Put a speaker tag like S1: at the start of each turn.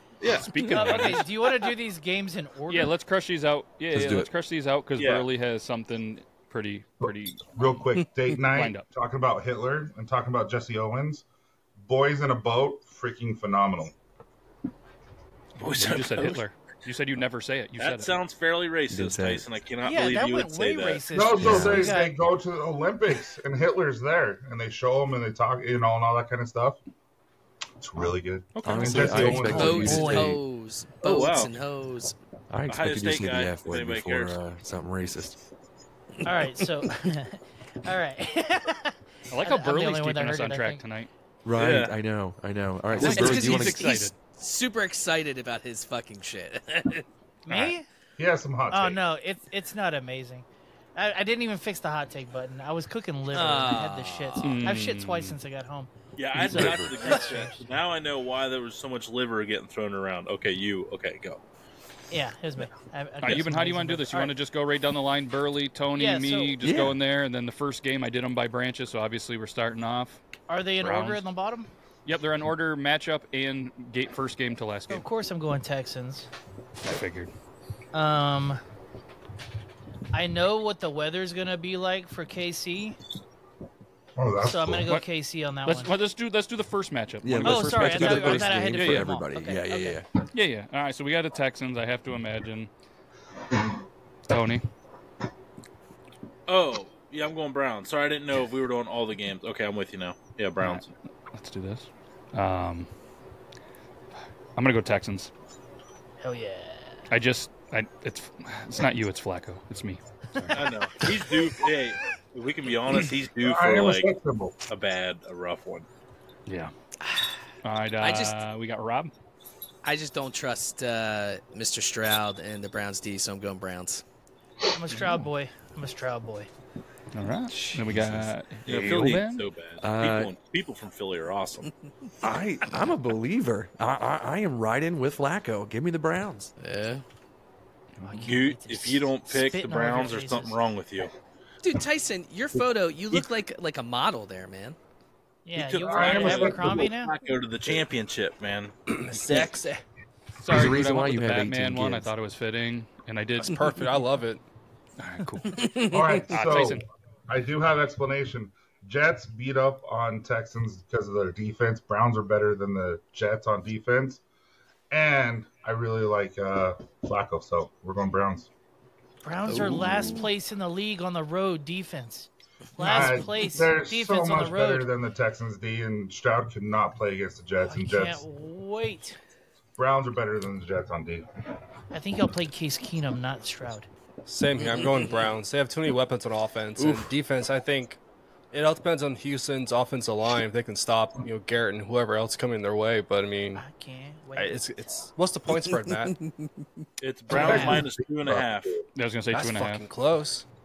S1: Speaking
S2: Uh,
S1: of,
S2: okay, do you want to do these games in order?
S1: yeah, let's crush these out. Yeah,
S3: Let's
S1: yeah,
S3: do
S1: let's
S3: it.
S1: crush these out because
S4: Yeah.
S1: Burley has something pretty, pretty.
S5: Real quick, date night,
S1: Lined up.
S5: talking about Hitler and talking about Jesse Owens. Boys in a boat, freaking phenomenal.
S1: You just said Hitler. You said you'd never say it. You
S4: That
S1: said
S4: sounds fairly
S3: did
S4: racist,
S3: say it.
S4: Tyson. I cannot
S2: yeah,
S4: believe
S2: that
S4: you
S2: went
S4: would
S2: way
S4: say that.
S2: racist.
S5: No, so
S3: Yeah.
S5: they,
S2: We got-
S5: they go to the Olympics and Hitler's there and they show him and they talk, you know, and all that kind of stuff. It's really good.
S3: Honestly,
S5: Jesse
S3: I
S5: Owens.
S1: Oh,
S3: expected you to
S6: Boats and
S3: say,
S6: hoes.
S4: Oh,
S6: Boats
S4: wow.
S6: and hoes.
S3: I expected you to
S4: State
S3: say the
S4: guy,
S3: F
S4: if
S3: word
S4: anybody
S3: before
S4: cares.
S3: uh, something racist.
S2: All right, so. All right.
S1: it. I like how
S2: I'm the only
S1: Burley's
S2: one that
S1: keeping us
S2: heard
S1: on
S2: it, I
S1: track
S2: think.
S1: tonight.
S3: Right,
S4: Yeah.
S3: I know, I know. All
S1: Well,
S3: right, so
S6: It's
S1: it's
S3: Burley,
S1: because
S3: do you want
S6: he's,
S1: ex-
S3: to?
S1: excited.
S6: he's super excited about his fucking shit.
S2: Me?
S5: He has some hot
S2: Oh
S5: takes.
S2: no, it's it's not amazing. I, I didn't even fix the hot take button. I was cooking liver. and I had the
S1: Ah.
S2: shit. I've shit twice since I got home.
S4: Yeah, I got to the group chat. so Now I know why there was so much liver getting thrown around. Okay, you. Okay, go.
S2: Yeah, it was me. I, I
S1: All right, Eben, how do uh, you want to do this? You want to just go right down the line, Burley, Tony,
S2: Yeah,
S1: me,
S2: so-
S1: just
S3: Yeah.
S1: go in there, and then the first game I did them by branches, so obviously we're starting off.
S2: Are they in order
S1: rounds?
S2: in the bottom?
S1: Yep, they're in order, matchup, and gate first game to last game.
S2: Of course, I'm going Texans. Oh,
S1: I figured.
S2: Um, I know what the weather's gonna be like for KC,
S5: Oh, that's
S2: so I'm gonna
S5: cool.
S2: go
S1: What?
S2: KC on that
S1: Let's
S2: one.
S1: well, let's do let's do the first matchup.
S3: Yeah,
S1: One-
S2: Oh,
S3: the first
S2: sorry,
S3: match
S2: I
S3: to
S2: thought-
S3: the
S2: I
S3: first
S2: thought I had
S3: game
S2: to
S3: for
S2: pick them all.
S3: everybody.
S2: Okay,
S3: yeah, yeah,
S2: okay.
S3: yeah.
S1: yeah, yeah. All right, so we got a Texans. I have to imagine. Tony,
S4: Oh, yeah, I'm going Browns. Sorry, I didn't know if we were doing all the games. Okay, I'm with you now. Yeah, Browns.
S1: let's do this. Um, I'm gonna go Texans.
S2: Hell yeah!
S1: I just, I it's it's not you, it's Flacco, it's me.
S4: I know. He's due. Hey, if we can be honest, he's due
S5: I
S4: for
S5: am
S4: like
S5: respectable.
S4: a bad, a rough one.
S1: Yeah. All right. Uh,
S6: I just-
S1: we got Rob.
S6: I just don't trust uh, Mr. Stroud and the Browns D, so I'm going Browns.
S2: I'm a Stroud boy. I'm a Stroud boy.
S1: All right. Then we got
S4: Yeah, Philly
S1: Ailman.
S4: ain't so bad.
S3: Uh,
S4: people, people from Philly are awesome.
S3: I, I'm a believer. I, I, I am right in with Flacco. Give me the Browns.
S6: Yeah.
S4: You, if you don't pick the
S2: Spitting all over
S4: Browns,
S2: your
S4: there's something
S2: faces.
S4: wrong with you.
S6: Dude, Tyson, your photo, you look like like a model there, man.
S2: Yeah,
S4: took
S2: you
S4: Ryan
S2: were at
S5: Mosler to
S2: Abercrombie now.
S4: Go to the championship, man.
S6: Sexy.
S1: Sorry,
S3: There's a
S1: dude,
S3: reason
S1: I went
S3: why
S1: with
S3: you
S1: the
S3: have 18
S1: Batman one. I
S3: kids.
S1: thought it was fitting, and I did.
S7: It's perfect. I love it.
S1: All right, cool.
S5: All right,
S1: Ah,
S5: so
S1: Tyson.
S5: I do have explanation. Jets beat up on Texans because of their defense. Browns are better than the Jets on defense, and I really like uh, Flacco, so we're going Browns.
S2: Browns are last place in the league on the road defense. Last
S5: Uh,
S2: place
S5: They're so
S2: defense
S5: much
S2: on the
S5: better
S2: road.
S5: than the Texans D, and Stroud could not play against the Jets.
S2: I
S5: And
S2: can't
S5: Jets
S2: wait.
S5: Browns are better than the Jets on D.
S2: I think I'll play Case Keenum, not Stroud.
S7: Same here. I'm going Browns. They have too many weapons on offense and defense. I think it all depends on Houston's offensive line if they can stop you know Garrett and whoever else coming their way. But I mean,
S2: I can't
S7: I-
S2: wait.
S7: it's it's what's the point spread, Matt?
S4: It's Browns
S2: Yeah.
S4: minus two and a half.
S1: I was gonna say
S7: That's
S1: two and a half.
S7: fucking close.